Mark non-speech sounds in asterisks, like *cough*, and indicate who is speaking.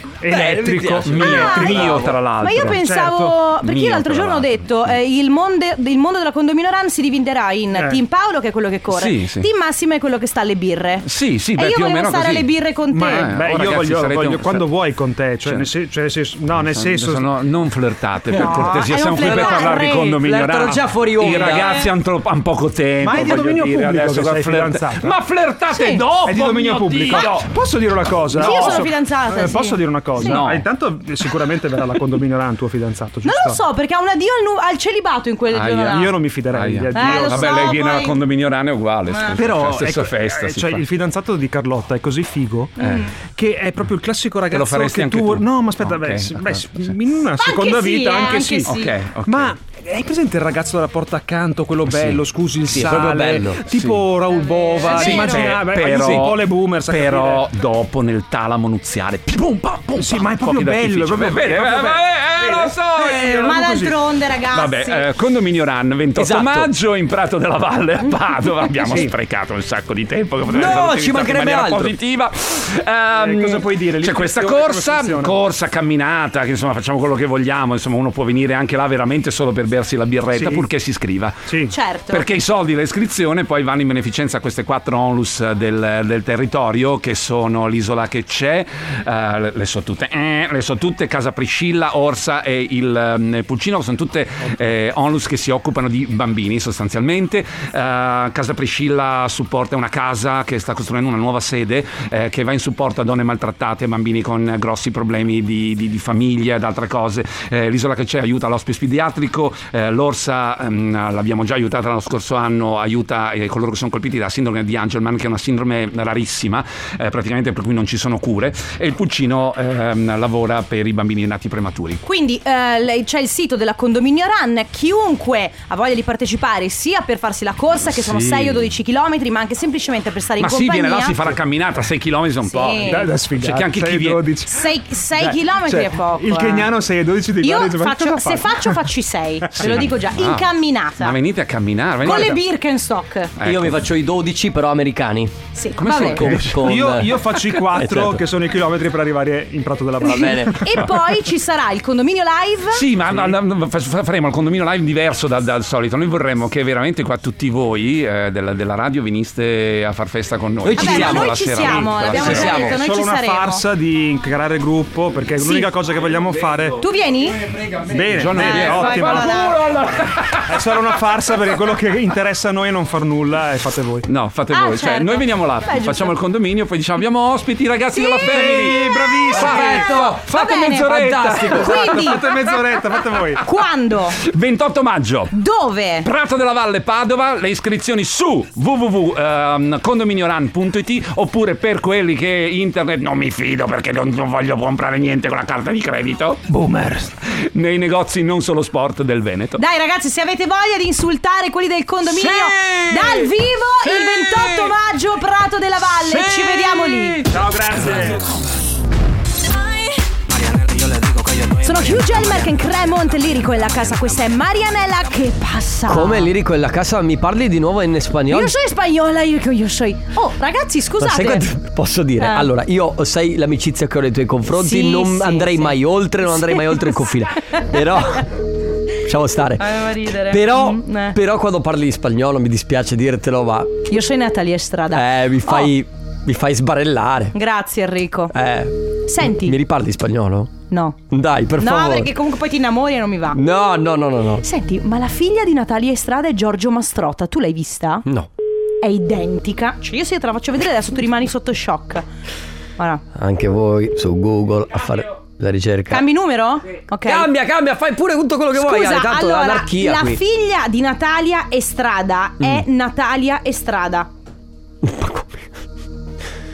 Speaker 1: Eh, mi
Speaker 2: Elettrico,
Speaker 1: piace.
Speaker 2: mio,
Speaker 3: Ah,
Speaker 4: mio, tra
Speaker 3: Ma
Speaker 4: l'altro.
Speaker 3: io pensavo,
Speaker 4: Certo.
Speaker 3: perché io
Speaker 4: Mio,
Speaker 3: l'altro
Speaker 4: tra
Speaker 3: giorno ho detto, eh, il, monde- il mondo della condominio run si dividerà in
Speaker 2: Eh.
Speaker 3: Team Paolo che è quello che corre,
Speaker 4: Sì, sì.
Speaker 3: Team Massimo è quello che sta alle birre.
Speaker 4: Sì, sì,
Speaker 3: e
Speaker 4: beh,
Speaker 3: io
Speaker 4: più o
Speaker 3: volevo
Speaker 4: meno
Speaker 3: stare
Speaker 4: così.
Speaker 3: alle birre con te.
Speaker 2: Ma
Speaker 4: Eh,
Speaker 2: beh,
Speaker 4: oh,
Speaker 2: io
Speaker 4: ragazzi,
Speaker 2: voglio,
Speaker 4: sarete
Speaker 2: voglio-
Speaker 4: un-
Speaker 2: quando vuoi con te, cioè,
Speaker 4: Cioè-
Speaker 2: nel se- cioè, se- no, nel senso,
Speaker 4: Adesso no, non flirtate, per
Speaker 3: No,
Speaker 4: cortesia.
Speaker 3: eh,
Speaker 4: Siamo
Speaker 3: non
Speaker 4: qui per
Speaker 3: flirtare.
Speaker 4: parlare di condominio
Speaker 1: Flirtano
Speaker 4: Run.
Speaker 1: già fuori onda. eh.
Speaker 4: I ragazzi hanno, tro- hanno poco tempo.
Speaker 2: Ma è di
Speaker 4: voglio
Speaker 2: dominio
Speaker 4: dire,
Speaker 2: pubblico
Speaker 4: adesso
Speaker 2: che
Speaker 4: qua
Speaker 2: sei
Speaker 4: flirt-
Speaker 2: fidanzata.
Speaker 4: Ma flirtate
Speaker 3: Sì.
Speaker 4: dopo!
Speaker 2: è di dominio
Speaker 4: mio
Speaker 2: pubblico. Ah,
Speaker 4: Dio!
Speaker 2: Posso dire una cosa?
Speaker 3: Sì, Oh io sono
Speaker 2: Posso-
Speaker 3: fidanzata,
Speaker 2: eh,
Speaker 3: sì.
Speaker 2: Posso dire una cosa?
Speaker 4: No.
Speaker 2: Ah, intanto eh, sicuramente verrà la condominio Run tuo fidanzato, giusto?
Speaker 3: Non lo so, perché ha un addio al, nu- al celibato in quel
Speaker 4: Aia.
Speaker 3: giorno là.
Speaker 2: Io non mi fiderei di
Speaker 4: Aia.
Speaker 2: addio.
Speaker 3: Eh, lo
Speaker 4: Vabbè,
Speaker 3: so,
Speaker 4: lei viene
Speaker 3: poi-
Speaker 4: alla condominio Run è uguale. scusa,
Speaker 2: Però
Speaker 4: cioè, stessa
Speaker 2: ecco,
Speaker 4: festa.
Speaker 2: eh,
Speaker 4: si
Speaker 2: cioè,
Speaker 4: fa. Eh.
Speaker 2: il fidanzato di Carlotta è così figo che è proprio il classico ragazzo
Speaker 4: faresti
Speaker 2: che
Speaker 4: anche tu?
Speaker 2: No, ma aspetta,
Speaker 4: Ok,
Speaker 2: beh, s- beh, s-
Speaker 4: d'accordo, sì.
Speaker 2: in una seconda
Speaker 3: sì,
Speaker 2: vita
Speaker 3: eh,
Speaker 2: anche,
Speaker 3: anche
Speaker 2: sì.
Speaker 3: sì.
Speaker 4: Ok, ok.
Speaker 2: Ma hai presente il ragazzo della porta accanto, quello bello, scusi il
Speaker 1: Sì, è proprio
Speaker 2: sale,
Speaker 1: bello.
Speaker 2: tipo Raul Bova,
Speaker 3: Sì,
Speaker 2: immagina,
Speaker 4: Ah, beh,
Speaker 2: beh,
Speaker 4: però,
Speaker 2: un po' le boomer, sai
Speaker 4: però dopo nel talamo nuziale. Pum, pam, pum,
Speaker 2: Sì,
Speaker 4: pam,
Speaker 2: ma è proprio
Speaker 4: fuochi
Speaker 2: bello, è proprio
Speaker 4: d'artificio.
Speaker 2: bello,
Speaker 4: Bene,
Speaker 2: è proprio
Speaker 4: eh,
Speaker 2: bello.
Speaker 4: eh, lo so, io-
Speaker 3: Ma d'altronde, ragazzi.
Speaker 4: Vabbè, eh, condominio Run 28
Speaker 1: Esatto.
Speaker 4: maggio in Prato della Valle a Padova. Abbiamo sprecato un sacco di tempo che potrebbe
Speaker 1: No,
Speaker 4: essere
Speaker 1: ci
Speaker 4: utilizzato
Speaker 1: mancherebbe
Speaker 4: in maniera
Speaker 1: altro.
Speaker 4: positiva. Ehm,
Speaker 2: Eh, cosa puoi dire?
Speaker 4: C'è questa
Speaker 2: L'infezione come
Speaker 4: corsa,
Speaker 2: funziona?
Speaker 4: corsa camminata, che insomma facciamo quello che vogliamo, insomma uno può venire anche là veramente solo per bersi la birretta
Speaker 2: Sì.
Speaker 4: purché si iscriva.
Speaker 2: Sì.
Speaker 3: Certo.
Speaker 4: Perché i soldi dell'iscrizione poi vanno in beneficenza a queste quattro onlus del, del territorio che sono l'isola che c'è, eh, le- le so tutte, eh, le so tutte, Casa Priscilla, Orsa e il ehm, Pulcino, sono tutte eh, onlus che si occupano di bambini sostanzialmente. Eh, casa Priscilla supporta una casa che sta costruendo una nuova sede eh, che va in supporto a donne maltrattate, bambini con grossi problemi di, di- di famiglia ed altre cose. Eh, l'isola che c'è aiuta l'ospice pediatrico, eh, l'Orsa ehm, l'abbiamo già aiutata l'anno scorso anno, aiuta eh, coloro che sono colpiti da sindrome di Angelman, che è una sindrome rarissima, eh, praticamente per cui non ci sono cure, e il Pulcino ehm, lavora per i bambini nati prematuri.
Speaker 3: Quindi eh, lei- c'è il sito della Condominio Run, chiunque ha voglia di partecipare sia per farsi la corsa che sono
Speaker 4: Sì.
Speaker 3: 6 o 12 km, ma anche semplicemente per stare
Speaker 4: Ma
Speaker 3: in
Speaker 4: sì,
Speaker 3: compagnia.
Speaker 4: viene là, si fa la camminata, 6 km un
Speaker 3: Sì.
Speaker 4: po'.
Speaker 2: Dai, da sfigare.
Speaker 4: C'è che anche chi viene...
Speaker 2: 12.
Speaker 3: 6
Speaker 2: Dai,
Speaker 3: km
Speaker 2: cioè,
Speaker 3: è poco.
Speaker 2: Il
Speaker 3: eh.
Speaker 2: keniano 6 e 12 di
Speaker 3: Io
Speaker 2: guardia, ma
Speaker 3: faccio,
Speaker 2: cosa
Speaker 3: se
Speaker 2: fa?
Speaker 4: *laughs*
Speaker 3: faccio faccio 6 Ve lo dico già, in camminata.
Speaker 4: Ah. Ma venite a camminare.
Speaker 3: Con
Speaker 4: venite
Speaker 3: le
Speaker 4: a-
Speaker 3: Birkenstock.
Speaker 4: Ecco.
Speaker 1: Io mi faccio i 12 però americani. Ah, ecco,
Speaker 3: Sì,
Speaker 4: Come
Speaker 3: vabbè.
Speaker 4: sono che-
Speaker 1: Con-
Speaker 2: Io, io faccio i
Speaker 1: *laughs* Esatto.
Speaker 2: 4 che sono i chilometri per arrivare in Prato della
Speaker 4: *laughs*
Speaker 1: Va
Speaker 2: Brava.
Speaker 1: bene.
Speaker 3: E poi ci sarà il condominio live.
Speaker 4: Sì, ma ma- ma- fa- fa- faremo il condominio live diverso dal, dal solito. Noi vorremmo che veramente qua tutti voi eh, della, della radio veniste a far festa con noi.
Speaker 1: Noi ci Vabbè, ma siamo
Speaker 3: noi
Speaker 4: La
Speaker 3: ci
Speaker 4: sera,
Speaker 3: siamo,
Speaker 4: la
Speaker 3: l'abbiamo
Speaker 1: Ci
Speaker 3: già
Speaker 4: sera.
Speaker 1: siamo.
Speaker 3: detto, noi
Speaker 2: Solo
Speaker 3: ci
Speaker 2: una
Speaker 3: saremo.
Speaker 2: farsa di incarare il gruppo perché è
Speaker 3: Sì.
Speaker 2: l'unica cosa che vogliamo fare.
Speaker 3: Tu vieni?
Speaker 2: Bene,
Speaker 4: Giorno
Speaker 2: bene,
Speaker 4: di-
Speaker 3: Eh, fai
Speaker 2: ottimo.
Speaker 3: qualcuno,
Speaker 2: È solo una farsa perché quello che interessa a noi è non far nulla e fate voi.
Speaker 4: No, fate
Speaker 3: Ah,
Speaker 4: voi.
Speaker 3: certo.
Speaker 4: Cioè, noi veniamo là,
Speaker 3: Beh, giusto.
Speaker 4: facciamo il condominio, poi diciamo abbiamo ospiti i ragazzi della Family.
Speaker 2: Bravissimi!
Speaker 4: Perfetto, fate
Speaker 3: bene.
Speaker 4: mezz'oretta.
Speaker 1: Fantastico.
Speaker 3: Quindi,
Speaker 2: Fate mezz'oretta, fate voi.
Speaker 3: quando?
Speaker 4: 28 maggio.
Speaker 3: Dove?
Speaker 4: Prato della Valle Padova, le iscrizioni su ehm, www.condominioran.it oppure per quelli che internet non mi fido perché non, non voglio comprare niente con la carta di credito. Boomers. Nei negozi non solo sport del Veneto.
Speaker 3: Dai ragazzi, se avete voglia di insultare quelli del condominio
Speaker 4: Sì!
Speaker 3: dal vivo
Speaker 4: Sì!
Speaker 3: il 28 maggio Prato della Valle, ci vediamo lì.
Speaker 2: Ciao, grazie.
Speaker 5: Marianela, yo le digo que yo no
Speaker 3: Sono Hugh Gelmer che Cremont lirico è la casa, questa è Marianella che passa.
Speaker 1: Come lirico in la casa mi parli di nuovo in spagnolo?
Speaker 3: Ah. Io sono spagnola, io che io sono. Oh, ragazzi,
Speaker 1: Ma sai
Speaker 3: scusate.
Speaker 1: quanto- *laughs* posso dire?
Speaker 3: Eh.
Speaker 1: Allora, io sai l'amicizia che ho nei tuoi confronti,
Speaker 3: Sì,
Speaker 1: non
Speaker 3: sì,
Speaker 1: andrei
Speaker 3: sì.
Speaker 1: mai oltre, non andrei
Speaker 3: *laughs* Sì.
Speaker 1: mai oltre il confine. Però lasciamo stare.
Speaker 3: Faceva ridere.
Speaker 1: Però,
Speaker 3: Mm, eh.
Speaker 1: però quando parli di spagnolo mi dispiace dirtelo, ma
Speaker 3: Io sono Natalia Estrada.
Speaker 1: eh, mi fai
Speaker 3: Oh.
Speaker 1: mi fai sbarellare.
Speaker 3: Grazie Enrico.
Speaker 1: Eh,
Speaker 3: Senti.
Speaker 1: mi riparli di spagnolo?
Speaker 3: No.
Speaker 1: Dai, per
Speaker 3: no,
Speaker 1: favore.
Speaker 3: perché comunque poi ti innamori e non mi va.
Speaker 1: No, no, no, no, no.
Speaker 3: Senti, ma la figlia di Natalia Estrada è Giorgio Mastrota, tu l'hai vista?
Speaker 1: No.
Speaker 3: È identica. Cioè, io se te la faccio vedere adesso tu rimani sotto shock. Guarda.
Speaker 1: Anche voi su Google a fare la ricerca.
Speaker 3: Cambi numero? Ok.
Speaker 1: Cambia, cambia, fai pure tutto quello che vuoi. Ale,
Speaker 3: Scusa,
Speaker 1: tanto
Speaker 3: allora,
Speaker 1: l'anarchia
Speaker 3: la
Speaker 1: qui. Mm.
Speaker 3: figlia di Natalia Estrada è Natalia Estrada.
Speaker 1: Ma come?